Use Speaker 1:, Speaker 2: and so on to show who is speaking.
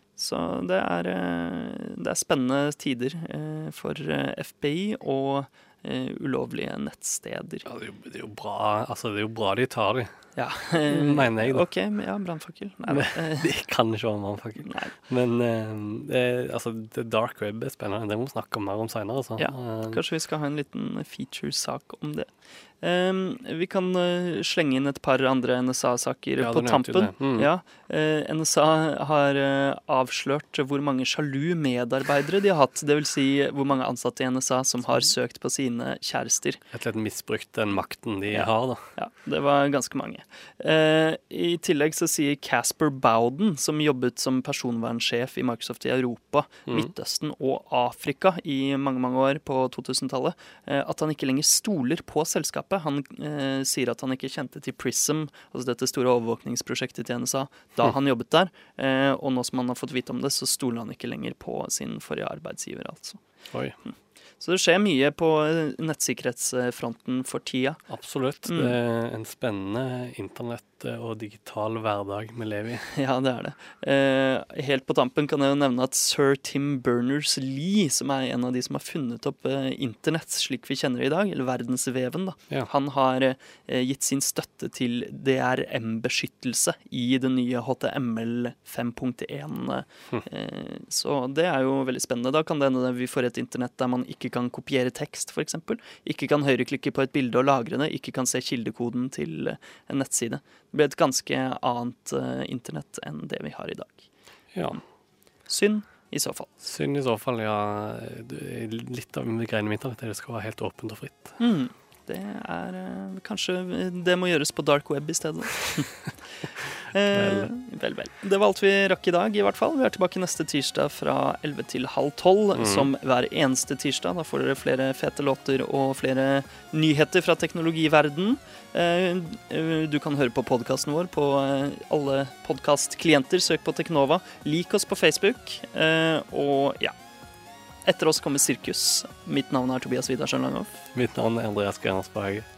Speaker 1: Så det er, det er spennende tider for FBI og ulovlige nettsteder.
Speaker 2: Ja, det, er jo, det, er bra, altså, det er jo bra de tar de.
Speaker 1: Ja,
Speaker 2: Mener jeg, da.
Speaker 1: OK, ja, brannfakkel. Nei, da, eh,
Speaker 2: De kan ikke være
Speaker 1: brannfakkel.
Speaker 2: Men eh, det, altså, the dark web er spennende. Det må vi snakke mer om seinere. Altså.
Speaker 1: Ja,
Speaker 2: Eh,
Speaker 1: Kanskje vi skal ha en liten feature-sak om det. Um, vi kan uh, slenge inn et par andre NSA-saker
Speaker 2: Ja,
Speaker 1: på tampen.
Speaker 2: Mm.
Speaker 1: Ja, uh, NSA har uh, avslørt hvor mange sjalu medarbeidere de har hatt. Dvs. Si hvor mange ansatte i NSA som har søkt på sine kjærester.
Speaker 2: Rett og slett misbrukt den makten de
Speaker 1: Ja.
Speaker 2: har, da.
Speaker 1: Ja, det var ganske mange. Eh, I tillegg så sier Casper Bowden, som jobbet som personvernsjef i Microsoft i Europa,
Speaker 2: Mm.
Speaker 1: Midtøsten og Afrika i mange mange år på 2000-tallet, eh, at han ikke lenger stoler på selskapet. Han eh, sier at han ikke kjente til Prism, altså dette store overvåkningsprosjektet til NSA, da
Speaker 2: Mm.
Speaker 1: han jobbet der. Eh, og nå som han har fått vite om det, så stoler han ikke lenger på sin forrige arbeidsgiver, altså.
Speaker 2: Oi,
Speaker 1: Så det skjer mye på eh, nettsikkerhetsfronten for tida.
Speaker 2: absolutt.
Speaker 1: Mm.
Speaker 2: Det er en spennende internett- og digital hverdag vi lever i.
Speaker 1: Ja, det er det. Eh, helt på tampen kan jeg jo nevne at sir Tim Berners-Lee, som er en av de som har funnet opp eh, internett slik vi kjenner det i dag, eller verdensveven, da,
Speaker 2: Ja.
Speaker 1: han har eh, gitt sin støtte til DRM-beskyttelse i det nye HTML 5.1. Hm. så det er jo veldig spennende. Da kan det hende vi får et internett der man ikke kan kopiere tekst, f.eks. Ikke kan høyreklikke på et bilde og lagre det. Ikke kan se kildekoden til eh, en nettside. Det blir et ganske annet uh, internett enn det vi har i dag.
Speaker 2: Ja.
Speaker 1: Synd i så fall.
Speaker 2: Synd i så fall, ja. Litt av greiene internett er det skal være helt åpent og fritt.
Speaker 1: Mm. Det er eh, Kanskje det må gjøres på dark web i stedet. eh, vel, vel. Det var alt vi rakk i dag, i hvert fall. Vi er tilbake neste tirsdag fra 11 til halv 12,
Speaker 2: mm.
Speaker 1: som hver eneste tirsdag. Da får dere flere fete låter og flere nyheter fra teknologiverden. Eh, eh, du kan høre på podkasten vår på eh, alle podkastklienter. Søk på Teknova. Lik oss på Facebook. Eh, og ja. Etter oss kommer Sirkus. Mitt navn er Tobias Widersen Langhoff.
Speaker 2: Mitt navn er Andreas Gernersberg.